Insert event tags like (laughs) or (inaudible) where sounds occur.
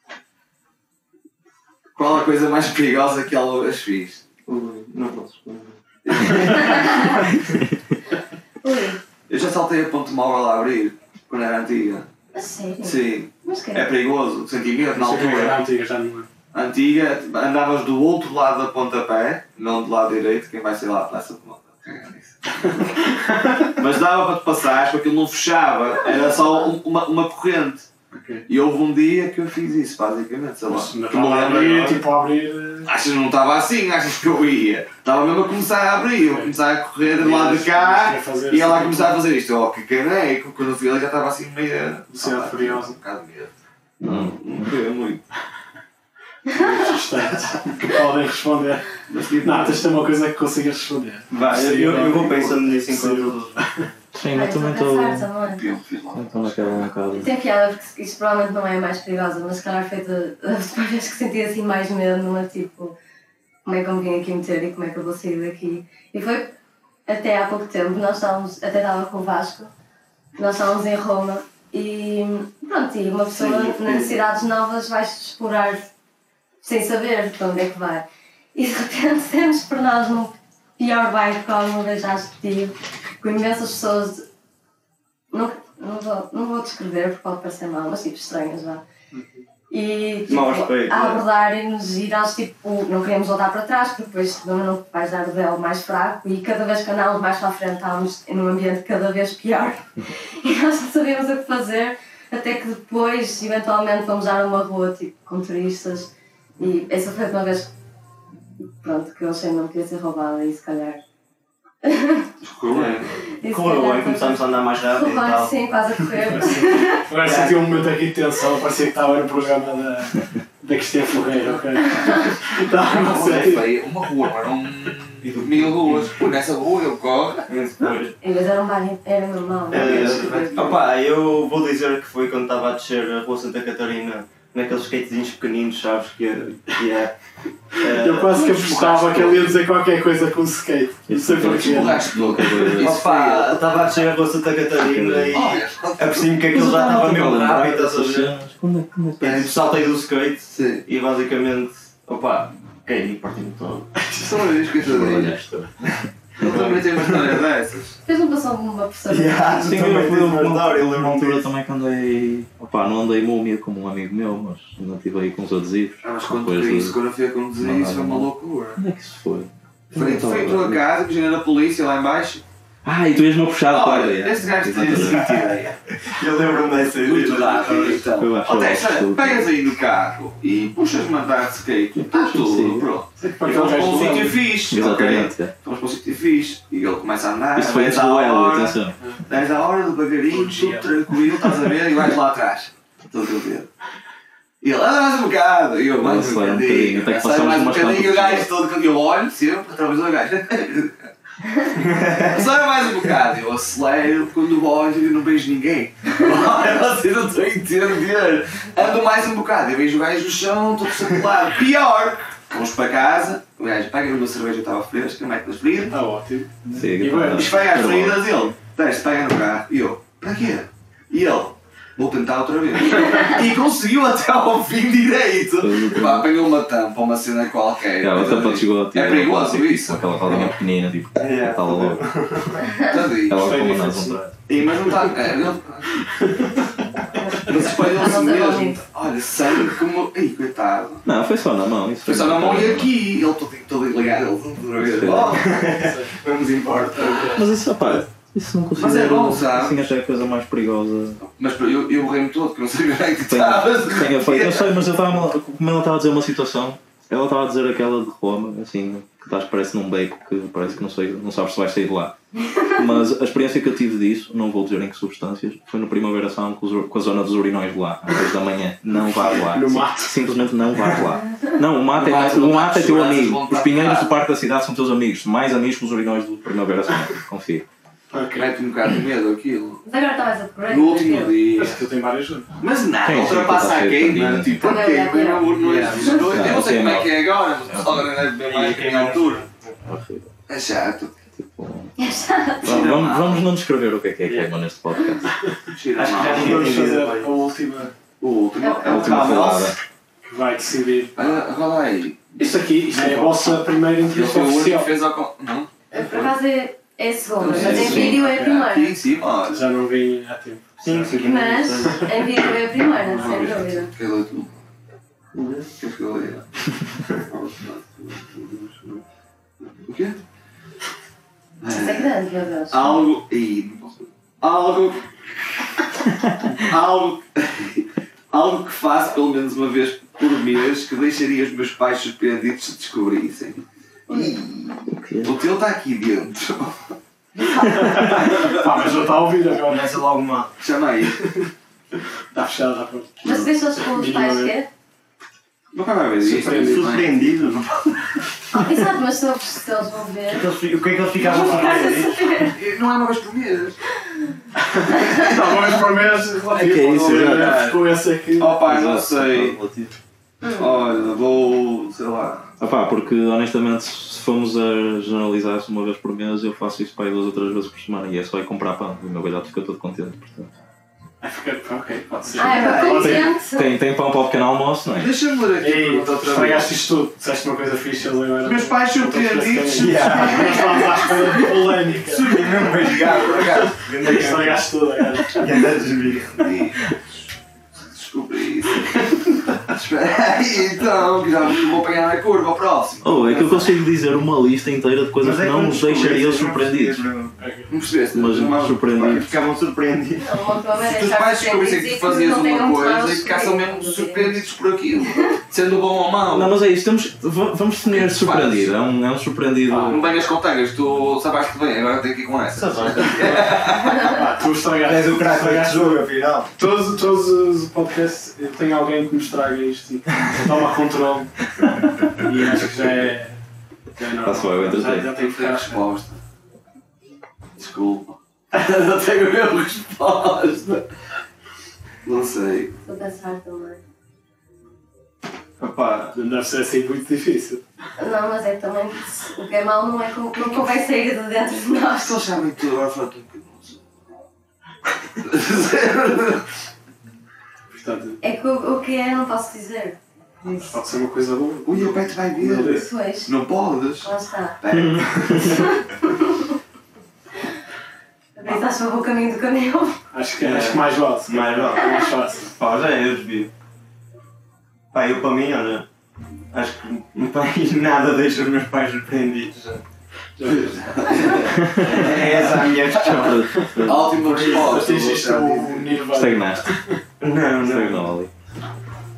Qual a coisa mais perigosa que algumas fiz? Ui, Não posso. Ui, Eu já saltei a ponto móvel a abrir, quando era antiga. a sério? Sim. Mas que É perigoso, o sentimento na Não sei como é que era altura. antiga, já não é. Antiga, andavas do outro lado da pontapé, não do lado direito, quem vai ser lá a praça de (laughs) moto. Cagar nisso. Mas dava para te passar, porque aquilo não fechava, era só um- uma, uma corrente. Ok. E houve um dia que eu fiz isso, basicamente, sei lá. Mas na Que me a lembro abrir, agora. tipo a abrir. eh, Achas que não estava assim? Achas que eu ia? Estava mesmo a começar a abrir, eu começar a correr do lado de cá Ia fazer e ela a assim. começar a fazer isto. Oh, que caneco! Quando eu fui ela já estava assim meio. Velocidade furiosa. Um bocado de medo. Não, não queria muito. Portanto, (laughs) que podem responder. Mas tipo. Não, tens de ter uma coisa que consigas responder. Vai, eu, eu, eu vou pensando nisso Sim. enquanto. Ai, Sim, eu estou a também estou. pensar também. eu fiz lá. Então naquela um bocado. Tem piada porque isto provavelmente não é a mais perigosa, mas se calhar foi de- das vez que senti assim mais medo, não é tipo como é que eu me vim aqui meter e como é que eu vou sair daqui. E foi até há pouco tempo, nós estávamos, até estava com o Vasco, nós estávamos em Roma e pronto, e uma pessoa Sim, nas sim. cidades novas vais explorar sem saber para onde é que vai. E de repente (laughs) temos por nós num pior bairro que alguma vez já estive, com imensas pessoas de- não, não, vou, não vou descrever porque pode parecer mal, mas tipo estranhas vá. E tipo, Mau aspecto, a é. abordarem-nos e nós tipo, não queríamos voltar para trás porque depois não, não vais dar o dela mais fraco e cada vez que andávamos mais para a frente estávamos num ambiente cada vez pior (laughs) e nós não sabíamos o que fazer até que depois eventualmente fomos já numa rua tipo com turistas e essa foi a última vez que- pronto, que eu achei que não queria ser roubada e se calhar. Correu bem. (laughs) e se Correu calhar bem, começámos a andar mais rápido e Roubar, tal. sim, quase a (laughs) correr. Agora senti um momento aqui de tensão, parecia que estava no programa da, da Cristina Ferreira, ok? Estava Uma não rua sei. feia, é, uma rua, mas não. Mil ruas. Pô, nessa rua eu corro. Depois. Eles eram bem, era normal. É, né? Eh, opá, eu vou dizer que foi quando estava a descer a Rua Santa Catarina, naqueles skatezinhos pequeninos, sabes? Que é. Que é eh, (laughs) Eu quase que apostava que ele ia dizer qualquer coisa com o skate. Não sei porquê. Esborraste tudo. (laughs) Isso foi Opa, ele. estava a descer a Rua Santa Catarina e (laughs) Olha. apercebi-me que aquilo já estava mesmo tá rápido, estás a ver? Como é que me E, tipo, Saltei do skate Sim. e basicamente, opa, caí e parti-me todo. Só uma vez que eu sabia. Eu também tenho uma história dessas. Depois não passou uma pessoa. Sim, eu fui uma altura também que andei. Opá, não andei múmia como um amigo meu, mas ainda estive aí com os adesivos. Ah, mas quando Depois caí de- isso, quando eu fui a conduzir, isso foi uma loucura. Onde é que isso foi? Foi, foi a tua casa, que chegou a polícia lá embaixo. Ah, e tu ias-me puxar de corda. Olha, este gajo tem esse Exatamente. sentido. Eu lembro-me dessa Muito rápido, ideia. então. Eu acho Ó, que é Testa, um pegas aí no carro e puxas-me a andar de skate. Está tudo, Sim. pronto. Para Fomos aquele para um gajo sítio do fixe. ok? Ah, Exatamente. é. Fomos para um sítio fixe. E ele começa a andar. Isto foi antes 10 à do Elo, hora, atenção. 10 à hora, devagarinho, Bom dia. tudo tranquilo, estás a ver? E vais lá atrás. Estou a ver. E ele, ah, mais um bocado. E eu, mais um Acelera um bocadinho. bocadinho, até que Acelera passamos mais um umas bocadinho. E o quantas gajo todo, eu olho sempre através do gajo. (laughs) Acelera mais um bocado. Eu acelero quando olho e não vejo ninguém. Olha, vocês não estão a entender. Ando mais um bocado. Eu vejo o gajo no chão, todo circular. Pior. Vamos para casa. O gajo paga-me uma cerveja, eu estava fresca, mete nas feridas. Está Tá ótimo. Siga, E vai, tá. Esfrega as Era feridas e ele, tens, pega no carro. E eu, para quê? E ele, vou tentar outra vez. e conseguiu até ao fim direito. Tudo Pá, apanhou uma tampa, uma cena bom. qualquer. Cara, a tampa chegou a um É perigoso isso. É. Aquela rodinha pequenina, tipo, Yeah. estava logo. Tadinho. Estava Isto é como difícil. não E, mas não está. É, não- mas espalhou-se Não, não, não. mesmo. Olha, sangue como. Ih, coitado. Não, foi só na mão. Isso Foi só na mão e aqui. Ele todo, todo ligado. Ele outra vez. Sim. Oh, Vamos embora. Mas isso, rapaz, isso não considero. Mas é bom, sabe? Assim, até a coisa mais perigosa. Mas eu, eu morri-me todo, que não sabia onde é que é? Tenho- estavas. tenho feito. Eu sei, mas eu estava. Como ela estava a dizer uma situação, ela estava a dizer aquela de Roma, assim, que estás, parece num beco que parece que não, sei, não sabes se vais sair (laughs) de lá. Mas a experiência que eu tive disso, não vou dizer em que substâncias, foi no Primavera Sound com, os ur- com a zona dos urinóis lá, às 6 da manhã. Não vais lá. No mato. Simplesmente não vais lá. Não, o mato, No mato, é, mais- o no mato é mato, teu seguranças amigo. vão Os estar pinheiros do parados. Parque da Cidade são teus amigos. Mais amigos que os urinóis do Primavera Sound. Confia. Ok. Mete um bocado de medo aquilo. Mas agora está mais upgrade. No último entendeu? dia. Acho É que eu tenho várias juntas. Mas nada, Sim, sim, ultrapassa tá a certo, queima. tá Tipo, a bem. queima não não é Yeah. justo. Eu não sei Sim, como é sim. que é agora, mas o pessoal agora deve beber mais que a minha altura. É chato. Tipo, Vamos, vamos não descrever o que é que é queima neste podcast. Cheira Acho que já mal. tinha- Vamos fazer a última O último É o- é A o última Camels. falada. que vai decidir. Olha rola aí. Isto aqui, isto é a vossa primeira Ele entrevista foi o único que oficial. fez ao. con- Não? Por acaso é, é a segunda, mas Sim, em sim. vídeo é a Aqui em primeira. cima, olha. Já não vim há tempo. Sim, sim. Mas em vídeo é a primeira, sem dúvida. Aquele outro. Aquele que eu ali. O quê? Isso é grande, meu Deus. Algo. Ih, não posso. Algo. algo. algo que faço pelo menos uma vez por mês que deixaria os meus pais surpreendidos se descobrissem. Ih, O teu está aqui dentro. (laughs) Pá, Ah, mas já está a ouvir agora. Começa logo mal. Chama aí. Está fechada a porta. Mas deixa-os com os pais, quê? Nunca vai ver isto. Surpreendido. não é? Surpreendido. Ah, Exato, mas se eles- se eles vão ver. Então, se- O que é que eles ficavam Vão ficar a surpreendidos? saber. Não é uma vez por mês. Está bom, mas para mim é que é isso, já. Com esse aqui. Oh pai, não Exato. sei. Olha, vou. sei lá. Ah pá, porque honestamente, se formos a generalizar-se uma vez por mês, eu faço isso para aí duas ou três vezes por semana e é só ir comprar pão. E o meu galhote fica todo contente. Portanto. Vai ficar- Ok, pode ser. Ah, é para contente. Tem, tem pão para o pequeno almoço, não é? Deixa-me ler aqui a Ei, pergunta outra vez. estragaste isto tudo. Disseste uma coisa fixe eles agora. Meus pais surpreendidos. Yeah. Nós estávamos à espera de polémica. Obrigado, obrigado. é Estragaste tudo é. agora. Descobri isso. Espera aí, então, que já vou apanhar na curva, ao próximo. Ou é que eu consigo dizer uma lista inteira de coisas Mas é que que não quando os deixaria descobrires, não surpreendidos. percebes, Não percebeste? Mas Não é- surpreendido. Ficavam surpreendidos. Então, uma forma é Se os deixar pais descobrissem que surpreendidos tu fazias não um tenham uma que é coisa tomar e ficassem mesmo os surpreendidos por aquilo, sendo bom ou mau. Não, mas é isso, temos, va- vamos definir Faz. surpreendido. É um, é um surpreendido. Não bem nas contangas, tu sabaste bem, agora tenho que ir com essa. Tá Ah, tu estragaste. estragaste jogo, afinal. todos, todos os podcasts. Eu tenho alguém que me estraga isto e toma controle. E acho que já é. Já é normal. Tá só, eu já, entretei. já tenho Não que tenho ficar à espera. resposta. (laughs) Desculpa. Não tenho mesmo resposta. Não sei. Estou a pensar também. Opa, Não deve ser assim muito difícil. Não, mas é que também o que é mau não é como não convém sair de dentro de nós. Se eles sabem tudo, agora fala tudo que eu não sei. Portanto, É que o, o que é não posso dizer. mas Isso. pode ser uma coisa boa. Ui, (laughs) o Beto vai Meu ver. Deus. Pois, Não podes? é, lá está. Espera. Pensaste para o caminho do caminhão. Acho que, acho que mais vale. se mais calhar. vale. Mais fácil. Pá, já é, eu desvio. Pá, eu para mim, olha, acho que no país nada deixa os meus pais surpreendidos. Já viste? É essa a minha questão. A última resposta. Atingiste o nível. (laughs) Estagnaste. Não, é não. (laughs) Estagnou ali.